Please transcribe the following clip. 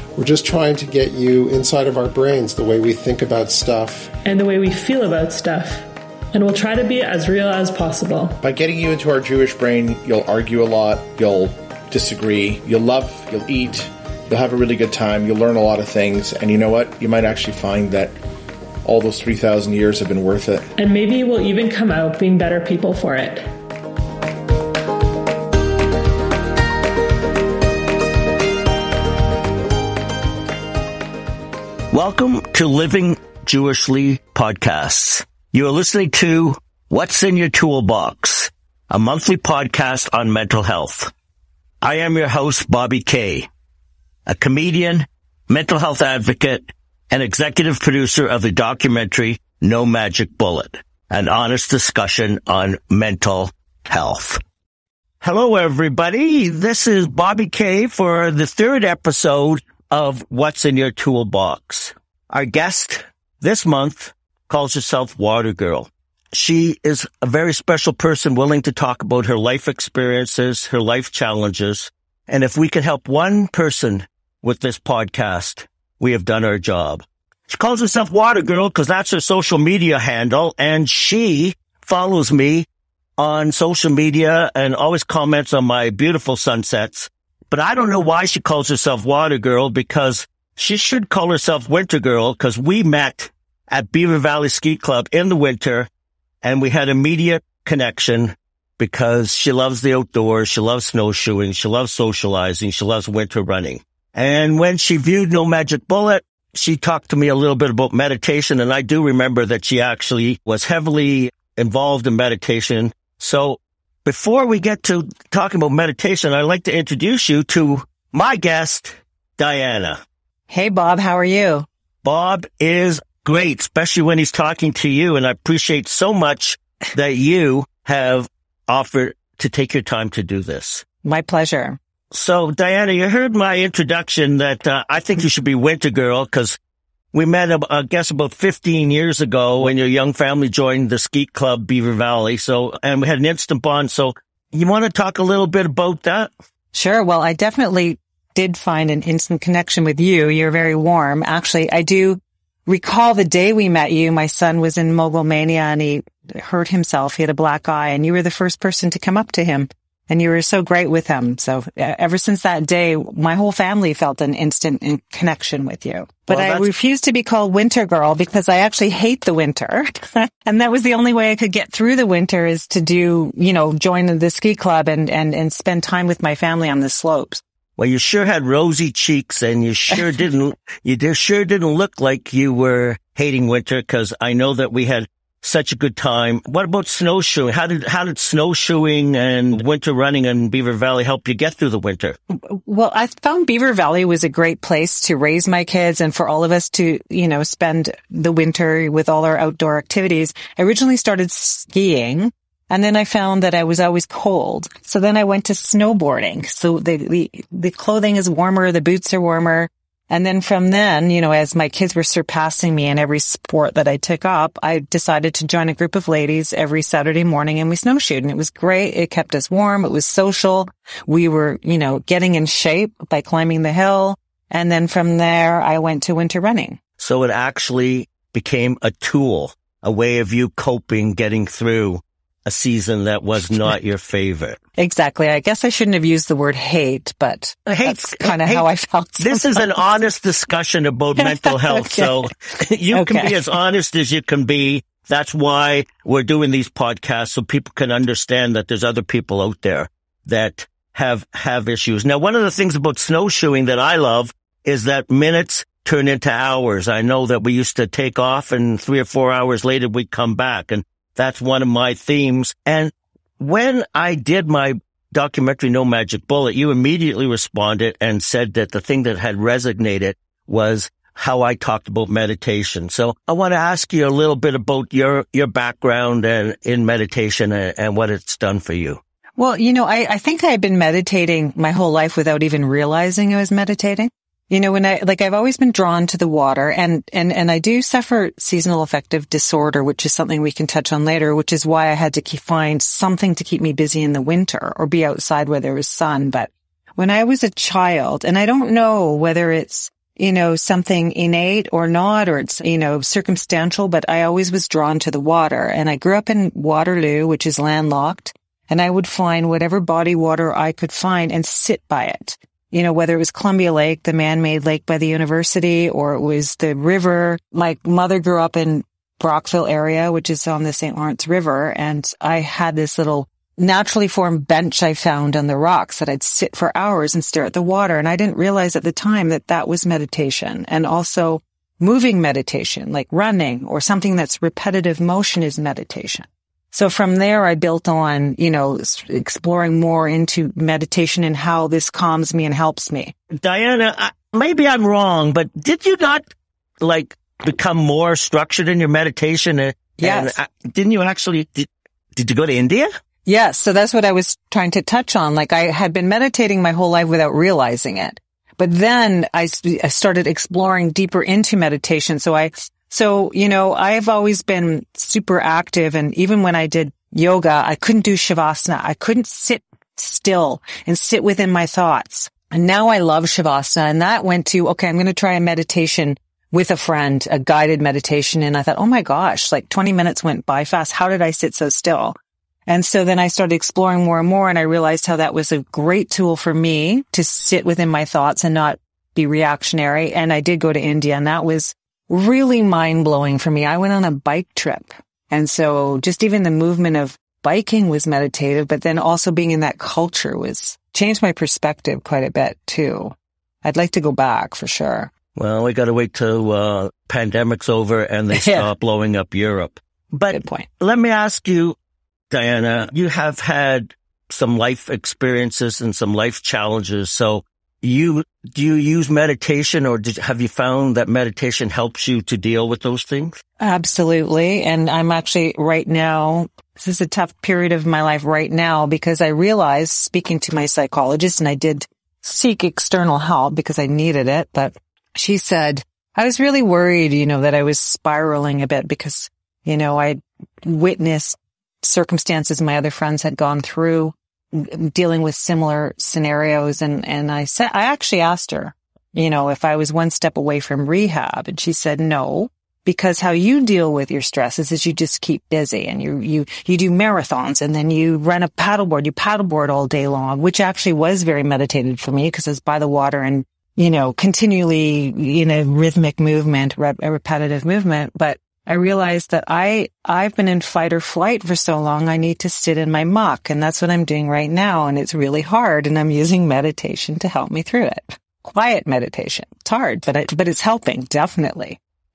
We're just trying to get you inside of our brains, the way we think about stuff, And the way we feel about stuff. And we'll try to be as real as possible. By getting you into our Jewish brain, you'll argue a lot, you'll disagree, you'll love, you'll eat, you'll have a really good time, you'll learn a lot of things, and you know what? You might actually find that all those 3,000 years have been worth it. And maybe we'll even come out being better people for it. Welcome to Living Jewishly Podcasts. You are listening to What's in Your Toolbox, a monthly podcast on mental health. I am your host, Bobby Kay, a comedian, mental health advocate, and executive producer of the documentary No Magic Bullet, an honest discussion on mental health. Hello, everybody. This is Bobby Kay for the third episode of What's in Your Toolbox. Our guest this month calls herself Water Girl. She is a very special person willing to talk about her life experiences, her life challenges. And if we can help one person with this podcast, we have done our job. She calls herself Water Girl because that's her social media handle and she follows me on social media and always comments on my beautiful sunsets. But I don't know why she calls herself Water Girl because she should call herself Winter Girl because we met at Beaver Valley Ski Club in the winter and we had immediate connection because she loves the outdoors. She loves snowshoeing. She loves socializing. She loves winter running. And when she viewed No Magic Bullet, she talked to me a little bit about meditation. And I do remember that she actually was heavily involved in meditation. So before we get to talking about meditation, I'd like to introduce you to my guest, Diana. Hey, Bob, how are you? Bob is great, especially when he's talking to you. And I appreciate so much that you have offered to take your time to do this. My pleasure. So, Diana, you heard my introduction that uh, I think you should be Winter Girl because we met, I guess, about 15 years ago when your young family joined the ski club Beaver Valley. So, and we had an instant bond. So, you want to talk a little bit about that? Sure. Well, I definitely did find an instant connection with you. You're very warm. Actually, I do recall the day we met you. My son was in mogul mania and he hurt himself. He had a black eye and you were the first person to come up to him and you were so great with him. So uh, ever since that day, my whole family felt an instant in connection with you. But Well, I refused to be called winter girl because I actually hate the winter. and that was the only way I could get through the winter is to do, you know, join the ski club and, and, and spend time with my family on the slopes. Well, you sure had rosy cheeks and you sure didn't, you sure didn't look like you were hating winter because I know that we had such a good time. What about snowshoeing? How did, how did snowshoeing and winter running in Beaver Valley help you get through the winter? Well, I found Beaver Valley was a great place to raise my kids and for all of us to, you know, spend the winter with all our outdoor activities. I originally started skiing and then I found that I was always cold. So then I went to snowboarding. So the, the, the clothing is warmer, the boots are warmer. And then from then, you know, as my kids were surpassing me in every sport that I took up, I decided to join a group of ladies every Saturday morning and we snowshoed and it was great. It kept us warm. It was social. We were, you know, getting in shape by climbing the hill. And then from there, I went to winter running. So it actually became a tool, a way of you coping, getting through a season that was not your favorite. Exactly. I guess I shouldn't have used the word hate, but Hate- that's kind of hate- how I felt. This is an honest discussion about mental health. So you can be as honest as you can be. That's why we're doing these podcasts so people can understand that there's other people out there that have, have issues. Now, one of the things about snowshoeing that I love is that minutes turn into hours. I know that we used to take off and three or four hours later we'd come back and that's one of my themes. And when I did my documentary, No Magic Bullet, you immediately responded and said that the thing that had resonated was how I talked about meditation. So I want to ask you a little bit about your, your background and in meditation and, and what it's done for you. Well, you know, I, I think I had been meditating my whole life without even realizing I was meditating. You know, when I, like, I've always been drawn to the water and, and, and I do suffer seasonal affective disorder, which is something we can touch on later, which is why I had to keep, find something to keep me busy in the winter or be outside where there was sun. But when I was a child, and I don't know whether it's, you know, something innate or not, or it's, you know, circumstantial, but I always was drawn to the water. And I grew up in Waterloo, which is landlocked, and I would find whatever body water I could find and sit by it you know, whether it was Columbia Lake, the man-made lake by the university, or it was the river. My mother grew up in Brockville area, which is on the St. Lawrence River. And I had this little naturally formed bench I found on the rocks that I'd sit for hours and stare at the water. And I didn't realize at the time that that was meditation and also moving meditation, like running or something that's repetitive motion is meditation. So from there, I built on, you know, exploring more into meditation and how this calms me and helps me. Diana, maybe I'm wrong, but did you not like become more structured in your meditation? And, yes. And, uh, didn't you actually, did, did you go to India? Yes. So that's what I was trying to touch on. Like I had been meditating my whole life without realizing it. But then I, I started exploring deeper into meditation. So I so, you know, I've always been super active and even when I did yoga, I couldn't do shavasana. I couldn't sit still and sit within my thoughts. And now I love shavasana and that went to, okay, I'm going to try a meditation with a friend, a guided meditation. And I thought, oh my gosh, like 20 minutes went by fast. How did I sit so still? And so then I started exploring more and more and I realized how that was a great tool for me to sit within my thoughts and not be reactionary. And I did go to India and that was really mind blowing for me. I went on a bike trip. And so just even the movement of biking was meditative, but then also being in that culture was changed my perspective quite a bit too. I'd like to go back for sure. Well, we got to wait till uh, pandemic's over and they yeah. stop blowing up Europe. But Good point. let me ask you, Diana, you have had some life experiences and some life challenges. So you do you use meditation or did, have you found that meditation helps you to deal with those things? Absolutely. And I'm actually right now, this is a tough period of my life right now because I realized speaking to my psychologist and I did seek external help because I needed it, but she said, I was really worried, you know, that I was spiraling a bit because, you know, I witnessed circumstances my other friends had gone through dealing with similar scenarios. And, and I said, I actually asked her, you know, if I was one step away from rehab and she said no, because how you deal with your stresses is you just keep busy and you, you, you do marathons and then you run a paddleboard, you paddleboard all day long, which actually was very meditated for me because I was by the water and, you know, continually in a rhythmic movement, rep- repetitive movement. But I realized that I, I've been in fight or flight for so long. I need to sit in my muck and that's what I'm doing right now. And it's really hard and I'm using meditation to help me through it. Quiet meditation. It's hard, but it, but it's helping definitely.